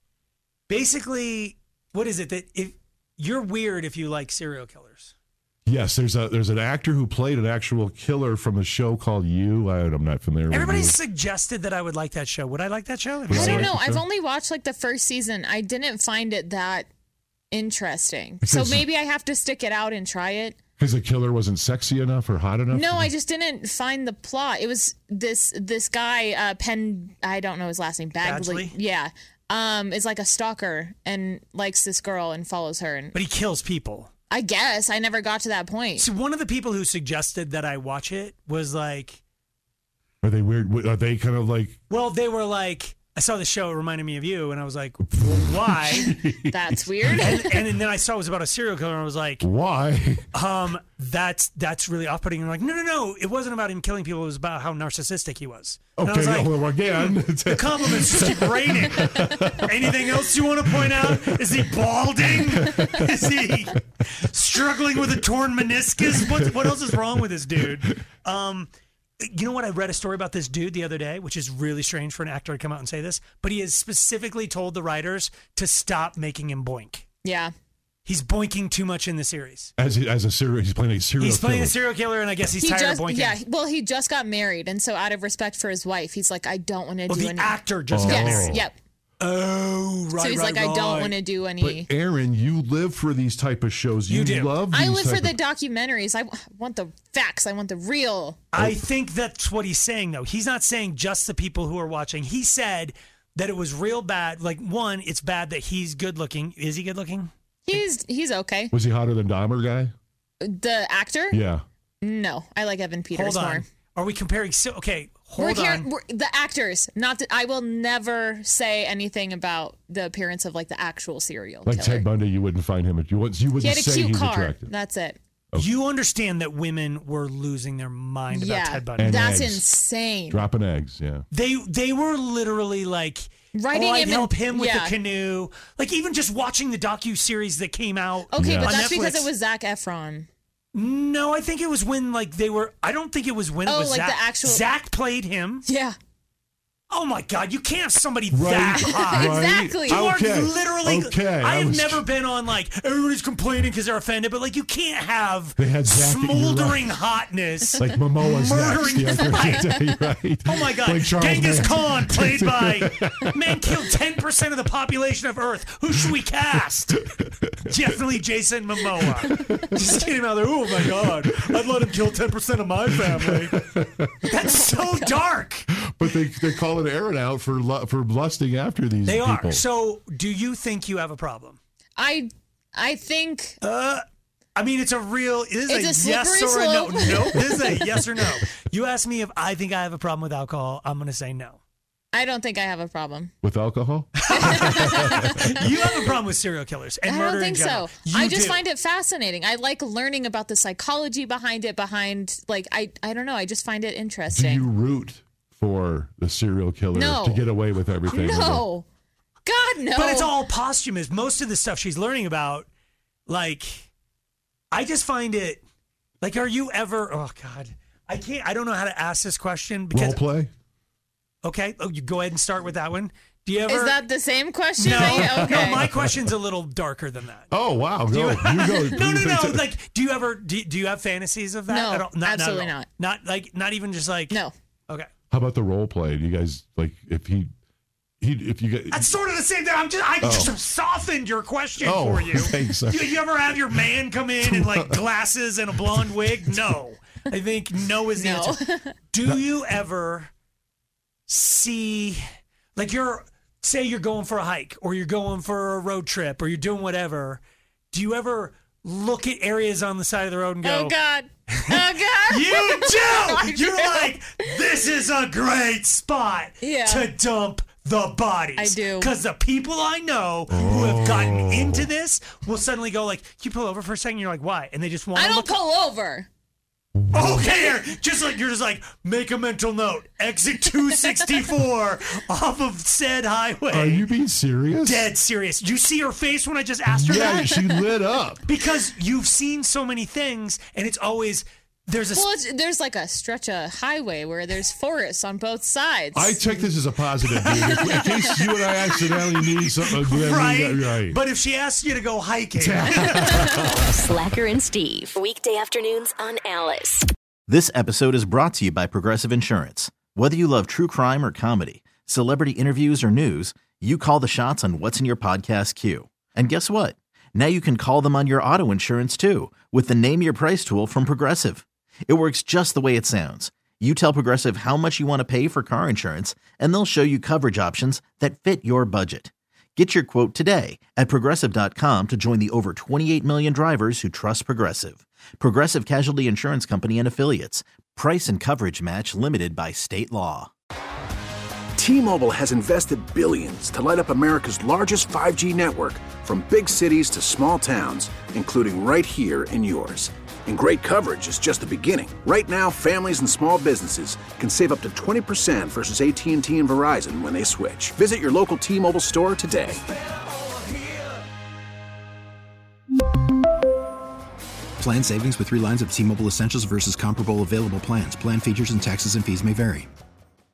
basically, what is it that if you're weird if you like serial killers? Yes, there's a there's an actor who played an actual killer from a show called You. I, I'm not familiar. Everybody with suggested that I would like that show. Would I like that show? Have you I seen don't it? know. I've Sure. only watched like the first season. I didn't find it that interesting. So Because- maybe I have to stick it out and try it. because the killer wasn't sexy enough or hot enough. No, I just didn't find the plot. It was this this guy uh Penn I don't know his last name Bagley. Badgley? Yeah. Um is like a stalker and likes this girl and follows her and But he kills people. I guess I never got to that point. So one of the people who suggested that I watch it was like, are they weird? W- Are they kind of like? well, they were like, I saw the show. It reminded me of you, and I was like, well, why? That's weird. and, and then I saw it was about a serial killer, and I was like, Why? um, that's that's really off-putting. And I'm like, no, no, no, it wasn't about him killing people. It was about how narcissistic he was. And I Okay, was like, well, again, it's- the compliments just keep raining. Anything else you want to point out? Is he balding? Is he struggling with a torn meniscus? What what else is wrong with this dude? Um, you know what? I read a story about this dude the other day, which is really strange for an actor to come out and say this, but he has specifically told the writers to stop making him boink. yeah. He's boinking too much in the series. as he- as a serial, he's playing a serial. He's playing killer. a serial killer, and I guess he's he tired just of boinking. yeah, well he just got married and so out of respect for his wife, he's like I don't want to Oh, do the any actor just got Yes. Oh. married. Yep. Oh, right. so he's like, I don't want to do any. But Aaron, you live for these type of shows. You You, do. love. I these live for type the of- documentaries. I w- want the facts. I want the real. I think that's what he's saying, though. He's not saying just the people who are watching. He said that it was real bad. Like, one, it's bad that he's good looking. Is he good looking? He's he's okay. Was he hotter than Dahmer guy? The actor? Yeah. No, I like Evan Peters hold on. more. Are we comparing? So, okay, hold we're here. on. We're, the actors, not. The, I will never say anything about the appearance of like the actual serial Like killer. Ted Bundy, you wouldn't find him. You wouldn't. You he wouldn't had a say he cute was car. attractive. That's it. You understand that women were losing their mind about yeah, Ted Bundy. And that's eggs. insane. Dropping eggs. Yeah. They they were literally like Writing oh, I'd him in- help him with yeah. the canoe. Like even just watching the docu series that came out. Okay, Yeah. but On that's because Netflix. it was Zach Efron. No, I think it was when like they were. I don't think it was when it Oh, was like the Zach. actual- Zach played him. Yeah, Oh my God, you can't have somebody Right. that high. Right. Exactly. You Okay. are literally. Okay. I have was- never been on like everybody's complaining because they're offended, but like you can't have They had Zach at your smoldering right. hotness. Like Momoa's Murdering next. Yeah, right. Oh my God! Like Charles Genghis Manson. Khan, played by man, killed ten percent of the population of Earth. Who should we cast? Definitely Jason Momoa. Just get him out there. Oh my God! I'd let him kill ten percent of my family. That's Oh so dark. But they they call it Aaron out for lu- for lusting after these They people. are. So, do you think you have a problem? I I think I mean, it's a real. It is It's a a, yes or slippery a no. slope. No, this is a yes or no. You ask me if I think I have a problem with alcohol. I'm going to say no. I don't think I have a problem. with alcohol. You have a problem with serial killers and I murder don't in think general. so. You I just do. find it fascinating. I like learning about the psychology behind it, behind like I I don't know. I just find it Do you interesting. root for the serial killer No. to get away with everything? No, God no. But it's all posthumous. Most of the stuff she's learning about, like, I just find it. Like, are you ever? Oh God, I can't. I don't know how to ask this question Role because. play. Okay, oh, you go ahead and start with that one. Do you ever? Is that the same question? no, that you- okay. no. My question's a little darker than that. Oh wow! Go. You, go. No, no, no. Like, do you ever do, do you have fantasies of that? No, at all? Not- at absolutely all. not. Not like not even just like No. Okay, How about the role play? Do you guys like if he he if you get that's sort of the same thing. I'm just I Oh. just softened your question Oh, for you. thanks. Do you ever have your man come in in like glasses and a blonde wig? No, I think no is the No. answer. Do you ever see like you're say you're going for a hike or you're going for a road trip or you're doing whatever, do you ever look at areas on the side of the road and go, Oh God. Oh God. You do! You're do. like, this is a great spot Yeah. to dump the bodies. I do. Because the people I know who have Oh. gotten into this will suddenly go like, Can you pull over for a second? You're like, why? And they just want I to don't look pull over. Okay, or just like you're just like make a mental note. Exit 264 off of said highway. Are you being serious? dead serious? You see her face when I just asked her Yeah, that she lit up. because you've seen so many things, and it's always there's a Well, it's, there's like a stretch of highway where there's forests on both sides. I take this as a positive, dude. In case you and I accidentally need something, right, right. But if she asks you to go hiking, Slacker and Steve. Weekday afternoons on Alice. This episode is brought to you by Progressive Insurance. Whether you love true crime or comedy, celebrity interviews or news, you call the shots on what's in your podcast queue. And guess what? Now you can call them on your auto insurance too with the Name Your Price tool from Progressive. It works just the way it sounds. You tell Progressive how much you want to pay for car insurance, and they'll show you coverage options that fit your budget. Get your quote today at progressive.com to join the over 28 million drivers who trust Progressive. Progressive Casualty Insurance Company and Affiliates. Price and coverage match limited by state law. T-Mobile has invested billions to light up America's largest 5G network from big cities to small towns, including right here in yours. And great coverage is just the beginning. Right now, families and small businesses can save up to 20% versus AT&T and Verizon when they switch. Visit your local T-Mobile store today. Plan savings with three lines of T Mobile Essentials versus comparable available plans. Plan features and taxes and fees may vary.